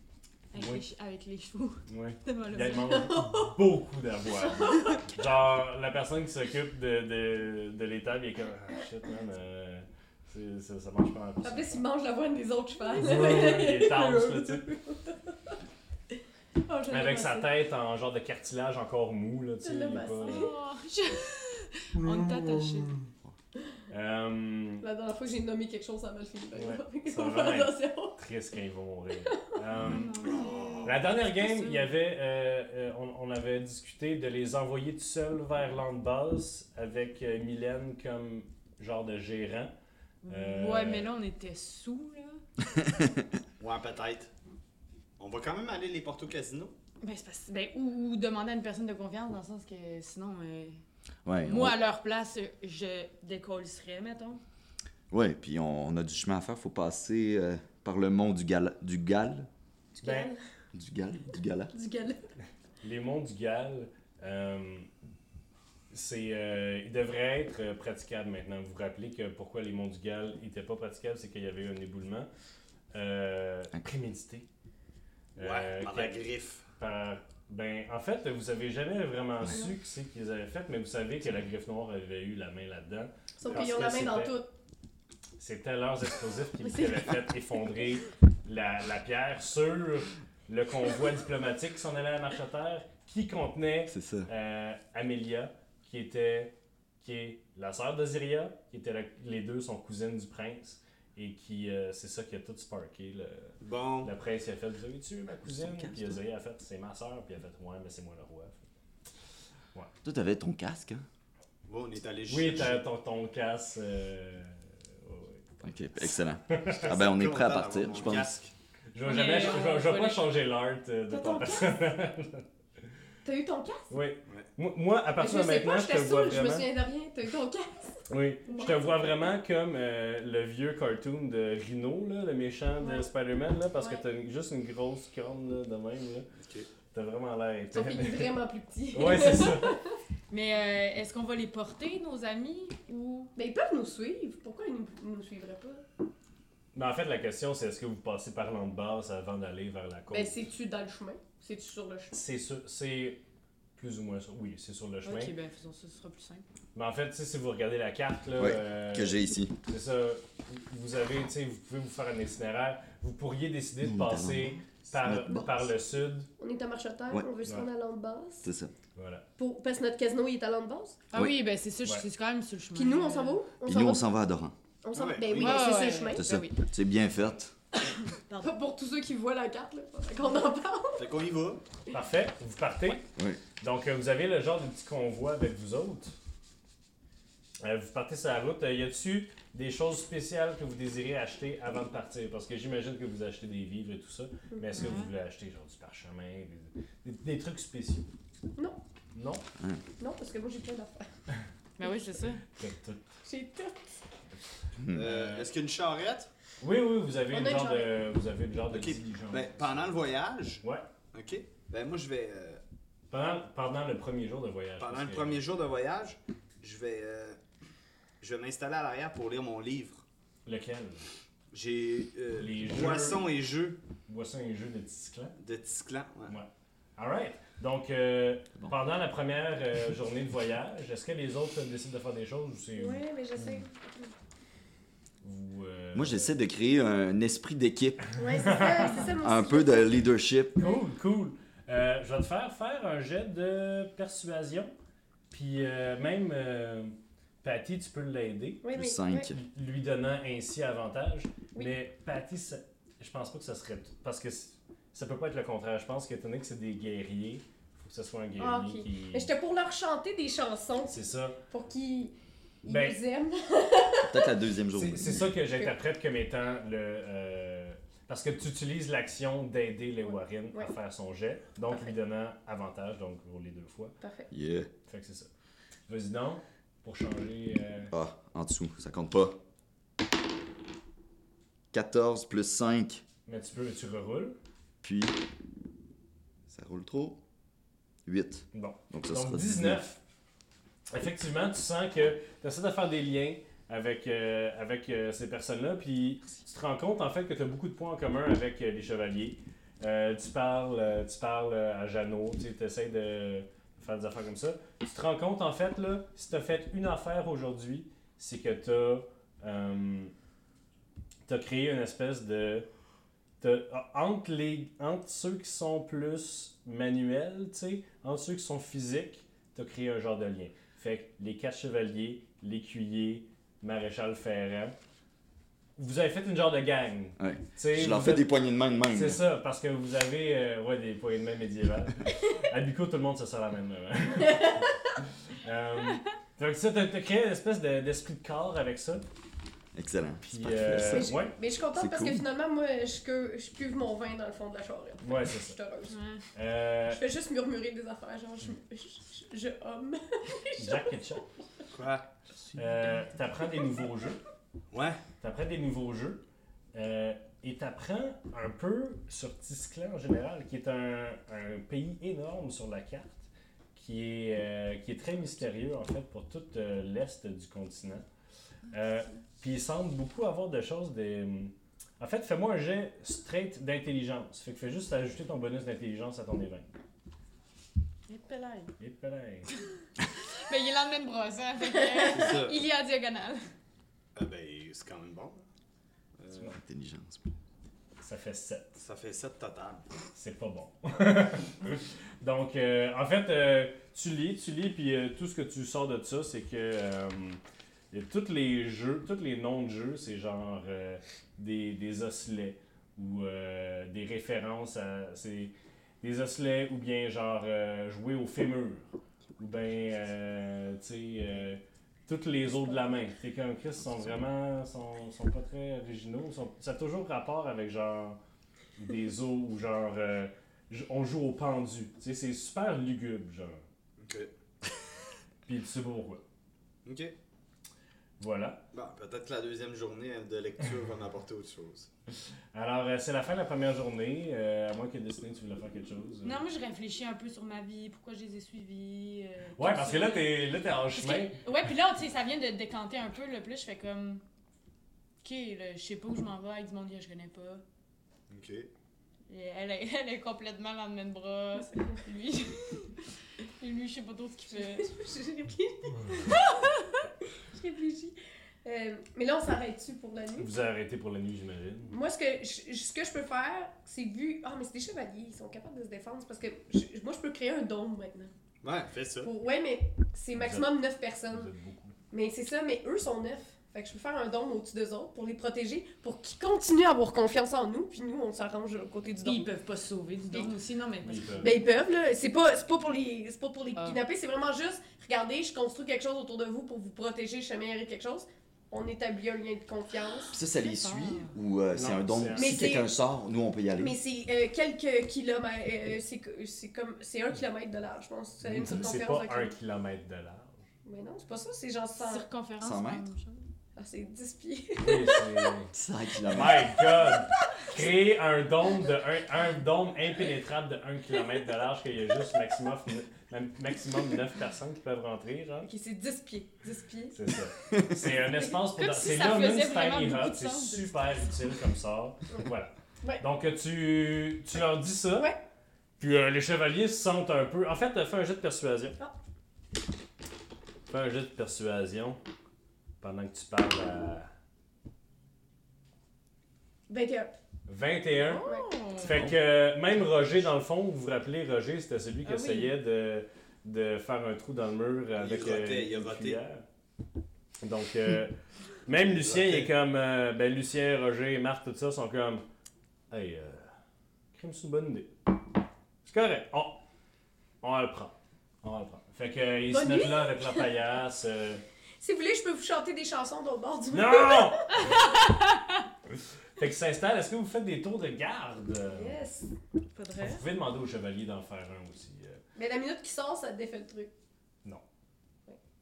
avec, oui. les che- avec les chevaux Ouais. de Molotov. Il mange beaucoup d'avoine. Genre, la personne qui s'occupe de, de, de l'étable, il est comme Ah, shit, man, euh, c'est- ça, ça marche pas en plus. En plus, il mange la voix des autres chevaux. Ouais, il est tense, là, tu sais. Oh, je Mais avec l'ai sa pensé. tête en genre de cartilage encore mou, là, tu sais. Je l'ai il est pas- massé. Oh, je- On est attaché. Euh, La dernière fois que j'ai nommé quelque chose, ça m'a le fini. par Ouais, exemple. ça Faut va faire être- attention. triste quand ils vont mourir. Euh, la dernière game, il y avait, euh, euh, on, on avait discuté de les envoyer tout seuls vers Landbass avec euh, Mylène comme genre de gérant. Euh, Ouais, mais là, on était sous, là. Ouais, peut-être. On va quand même aller les porter au casino. Ben, c'est parce- ben, ou, ou demander à une personne de confiance, dans le sens que sinon, euh, Ouais, moi, à leur place, euh, je décollerais, mettons. on... ouais puis on, on a du chemin à faire. Faut passer euh, par le mont du Gal... Du Gal? Du Ben, Gal. Du Gal? Du Gala? Du galet. Les monts du Gal, euh, c'est, euh, ils devraient être euh, praticables maintenant. Vous vous rappelez que pourquoi les monts du Gal n'étaient pas praticables, c'est qu'il y avait eu un éboulement euh, Ok. prémédité. Ouais, Euh, par qui- la griffe. par- ben, en fait, vous avez jamais vraiment Ouais. su que c'est qu'ils avaient fait, mais vous savez que la griffe noire avait eu la main là-dedans. Sauf Parce qu'ils ont que la main dans c'était- tout. C'était leurs explosifs qui, Mais qui c'est- avaient fait effondrer la, la pierre sur le convoi diplomatique qui s'en allait à marche à terre, qui contenait C'est ça. euh, Amelia, qui était qui est la sœur d'Oziria, qui était la- les deux sont cousines du prince, et qui euh, c'est ça qui a tout sparké. Le, Bon. le prince il a fait Vous avez tué ma cousine Son casque, Puis hein? Oziria a fait C'est ma sœur, puis elle a fait Ouais, mais c'est moi le roi. Toi, t'avais ton casque, hein? Ouais, on est allé Oui, chercher. t'as ton, ton casse. euh, ouais, ouais. Ok, excellent. Ah ben, on est prêt à partir, je pense. Je vais Mais jamais, je, on vais- je vais va pas les- changer l'art euh, de T'as ton ton personnage. T'as eu ton casque? Oui. Moi, moi, à partir Je de sais maintenant, pas, je te j'étais vois saoule, je me vraiment. souviens de rien. T'as eu ton casque? Oui, Ouais. je te vois vraiment comme euh, le vieux cartoon de Rhino, là, le méchant de Ouais. Spider-Man, là, parce Ouais. que t'as une- juste une grosse corne là, de même. Là. Ok. T'as vraiment l'air. Sauf qu'il est vraiment plus petit. ouais, c'est ça. Mais euh, est-ce qu'on va les porter, nos amis, ou... Mais Ben, ils peuvent nous suivre. Pourquoi ils nous, nous suivraient pas? Mais en fait, la question, c'est est-ce que vous passez par l'an de base avant d'aller vers la côte Ben, c'est-tu dans le chemin? C'est-tu sur le chemin? C'est sûr- c'est plus ou moins sur. Oui, c'est sur le chemin. Ok, ben, faisons ça, ce sera plus simple. Mais en fait, tu sais, si vous regardez la carte, là. Ouais, euh, Que j'ai ici. C'est ça. Vous avez, tu sais, vous pouvez vous faire un itinéraire. Vous pourriez décider de Montagne. passer Notre par, base. par le sud. On est à marche terre, Ouais. on veut se rendre à Landbass. C'est ça. Voilà. Pour... Parce que notre casino, il est à Landbass. Ah Oui. oui, ben, c'est ça, je- Ouais. c'est quand même sur le chemin. Euh, Puis nous, on s'en va où? Puis nous, on va- s'en va à Doran. on s'en va. Ouais. Ben oui, Ouais, c'est ça ouais. le chemin. C'est Ben ça. oui. C'est bien fait. Pas pour tous ceux qui voient la carte, là. Faudrait qu'on en parle. Fait qu'on y va. Parfait, vous partez. Oui. Donc, euh, vous avez le genre de petit convoi avec vous autres. Euh, vous partez sur la route. Euh, y a-tu des choses spéciales que vous désirez acheter avant de partir? Parce que j'imagine que vous achetez des vivres et tout ça. Mais est-ce que vous Mm-hmm. Mhm. voulez acheter genre du parchemin, des, des- des trucs spéciaux? Non. Non? Non, parce que moi, j'ai plein d'affaires. Ben oui, c'est ça. T'as tout. J'ai tout. Hmm. Euh, Est-ce qu'il y a une charrette? Oui, oui, vous avez On une a une genre de, vous avez une genre de Ok. diligence. Ben, pendant le voyage, Ouais. ok? Ben, moi, je vais. euh, Pendant, pendant le premier jour de voyage. pendant Ah, parce le que- premier jour de voyage, je vais. euh, je vais m'installer à l'arrière pour lire mon livre. Lequel? J'ai. euh, Les jeux. Boissons et jeux Boisson et jeu de Tisclan. de Tisclan. ouais. Ouais. Alright. Donc, euh, Bon. pendant la première euh, journée de voyage, est-ce que les autres euh, décident de faire des choses ou c'est Mm. Ouais, mais j'essaie. vous, euh, Moi, j'essaie de créer un esprit d'équipe, Ouais, c'est ça, Ah, c'est ça mon Mm. un sujet. peu de leadership. Cool, cool. Euh, je vais te faire faire un jet de persuasion. Puis euh, même, euh, Patty, tu peux l'aider, Plus 5. lui donnant ainsi avantage. Oui. Mais Patty, ça- je pense pas que ça serait. Parce que c- ça peut pas être le contraire. Je pense que étant donné que c'est des guerriers, faut que ce soit un guerrier Ah, ok. qui. Mais j'étais pour leur chanter des chansons C'est ça. pour qu'ils ils Ben, nous aiment. Peut-être la deuxième journée. C'est c'est ça que j'interprète comme étant le. euh, parce que tu utilises l'action d'aider les Ouais. Warren à Ouais. faire son jet, donc Parfait. lui donnant avantage, donc les deux fois. Parfait. Yeah. Fait que c'est ça. Vas-y donc, pour changer. euh, Ah, en dessous, ça compte pas. 14 plus 5, mais tu peux, tu reroules. puis. Ça roule trop. 8. Bon. Donc ça Donc sera 19. Effectivement, tu sens que tu essaies de faire des liens avec, euh, avec euh, ces personnes-là, puis tu te rends compte en fait que tu as beaucoup de points en commun avec euh, les chevaliers. Euh, tu parles, euh, tu parles euh, à Jeannot, tu essaies de faire des affaires comme ça. Tu te rends compte en fait, là, si tu as fait une affaire aujourd'hui, c'est que tu as, Euh, créé une espèce de. t'as- ah, Entre, les, entre ceux qui sont plus manuels, tu sais, entre ceux qui sont physiques, t'as créé un genre de lien. Fait que les quatre chevaliers, l'écuyer, maréchal Ferrand, vous avez fait une genre de gang. Ouais. Tu sais, Je leur vous fais êtes- des poignées de main de même. C'est ça, parce que vous avez euh, ouais, des poignées de main médiévales. à Bucco, tout le monde se sert la même main. euh, donc ça, t'as t'as créé une espèce de- d'esprit de, corps avec ça. Excellent. Puis, C'est parfait, euh, ça. Mais je- ouais, Mais je suis contente C'est parce cool. que finalement, moi, je, que, je cuve mon vin dans le fond de la charrette. ouais c'est Je ça. suis heureuse. Ouais. Euh, Je fais juste murmurer des affaires, genre je, je, je, je homme. Jack Ketchup, Quoi? euh, t'apprends des nouveaux jeux. Ouais? T'apprends des nouveaux jeux euh, et t'apprends un peu sur Tisclan en général, qui est un, un pays énorme sur la carte, qui est, euh, qui est très mystérieux en fait pour tout euh, l'est du continent. Euh, Puis il semble beaucoup avoir de choses des. En fait, fais-moi un jet straight d'intelligence. Fait que fais juste ajouter ton bonus d'intelligence à ton événement. Il est pelin. Et plein. Mais Ben, il est l'emmène de brosse, hein, fait que, C'est ça. euh, Il est à diagonale. Ah ben, c'est quand même bon. Euh, Intelligence. Ça fait 7. ça fait 7 total. c'est pas bon. Donc, euh, en fait, euh, tu lis, tu lis, puis euh, tout ce que tu sors de ça, c'est que euh, y a tous les jeux, tous les noms de jeux, c'est genre euh, des, des osselets ou euh, des références à. C'est des osselets ou bien genre euh, jouer au fémur ou bien, euh, tu sais, euh, toutes les os de la main. T'es comme Chris, sont vraiment. sont, sont pas très originaux. sont- ça a toujours rapport avec genre des os ou genre. euh, j- on joue au pendu. Tu sais, c'est super lugubre, genre. Ok. Puis tu sais pas pourquoi. Ok. Voilà. Bon, peut-être que la deuxième journée de lecture va m'apporter autre chose. Alors, euh, c'est la fin de la première journée. euh, à moins que Disney, tu voulais faire quelque chose. euh. Non, moi, je réfléchis un peu sur ma vie, pourquoi je les ai suivis. euh, Ouais, tout parce que ça. là, t'es, là, t'es en Parce chemin. que- Ouais, puis là, tu sais, ça vient de décanter un peu, le plus je fais comme. Ok, là, je sais pas où je m'en vais avec du monde que je connais pas. Ok. Et Elle est, elle est complètement dans le même bras. Lui, lui, je sais pas trop ce qu'il fait. je réfléchis. je réfléchis. Euh, mais là, on s'arrête-tu pour la nuit? Vous arrêtez pour la nuit, j'imagine. Moi, ce que je, ce que je peux faire, c'est vu. Ah, mais c'est des chevaliers, ils sont capables de se défendre. c'est parce que je- moi, je peux créer un dôme maintenant. Ouais, fais ça. Pour- ouais, mais c'est maximum 9 personnes. Vous êtes beaucoup. Mais c'est ça, mais eux sont 9. Fait que je peux faire un dôme au-dessus d'eux autres pour les protéger, pour qu'ils continuent à avoir confiance en nous, puis nous, on s'arrange de l'autre côté du dôme. peuvent pas se sauver du don aussi, non, mais. Oui, ils peuvent. Ben, ils peuvent, là. C'est pas, c'est pas pour les, c'est pas pour les Ah. kidnapper, c'est vraiment juste, regardez, je construis quelque chose autour de vous pour vous protéger, je arrive quelque chose. On établit un lien de confiance. Puis ça, ça les Super. suit ou euh, c'est Non, un don? c'est un- Mais Si c'est- quelqu'un sort, nous on peut y aller. Mais c'est euh, quelques kilomètres. euh, c'est co- c'est comme. C'est un kilomètre de large, je pense. C'est une C'est pas circonférence de un kilomètre. kilomètre de large. Mais non, c'est pas ça, c'est genre 100. Circonférence. Cent c'est pas la mètres. même chose. Ah, c'est 10 pieds. Oui, c'est. 5 km. My God! Créer un dôme, de un, un dôme impénétrable de 1 km de large qu'il y a juste maximum, maximum 9 personnes qui peuvent rentrer, genre. ok, c'est 10 pieds. 10 pieds. C'est ça. C'est un espace pour... Comme si c'est ça là, même faisait si vraiment Tiny beaucoup Hut, de c'est sens. super utile comme sort. Voilà. Ouais. Donc, euh, tu, tu leur dis ça. Ouais. Puis euh, les chevaliers se sentent un peu... En fait, fais un jet de persuasion. Ah. Fais un jet de persuasion pendant que tu parles à 21. 21. Oh! Fait que euh, même Roger, dans le fond, vous vous rappelez, Roger, c'était celui qui Ah oui. essayait de, de faire un trou dans le mur avec rotait, euh, il a une roté. cuillère. Donc, euh, même Lucien il est comme. euh, ben, Lucien, Roger, Marthe, tout ça sont comme. Hey, euh, crime, c'est une bonne idée. C'est correct. On, on va le prend. On va le prendre. Fait que, euh, ils se Bonne mettent là avec la paillasse. euh, Si vous voulez, je peux vous chanter des chansons dans le bord du mur. Non! fait qu'ils s'installent. Est-ce que vous faites des tours de garde? Yes. Faudrait. Vous pouvez demander au chevalier d'en faire un aussi. euh. Mais la minute qui sort, ça te défait le truc.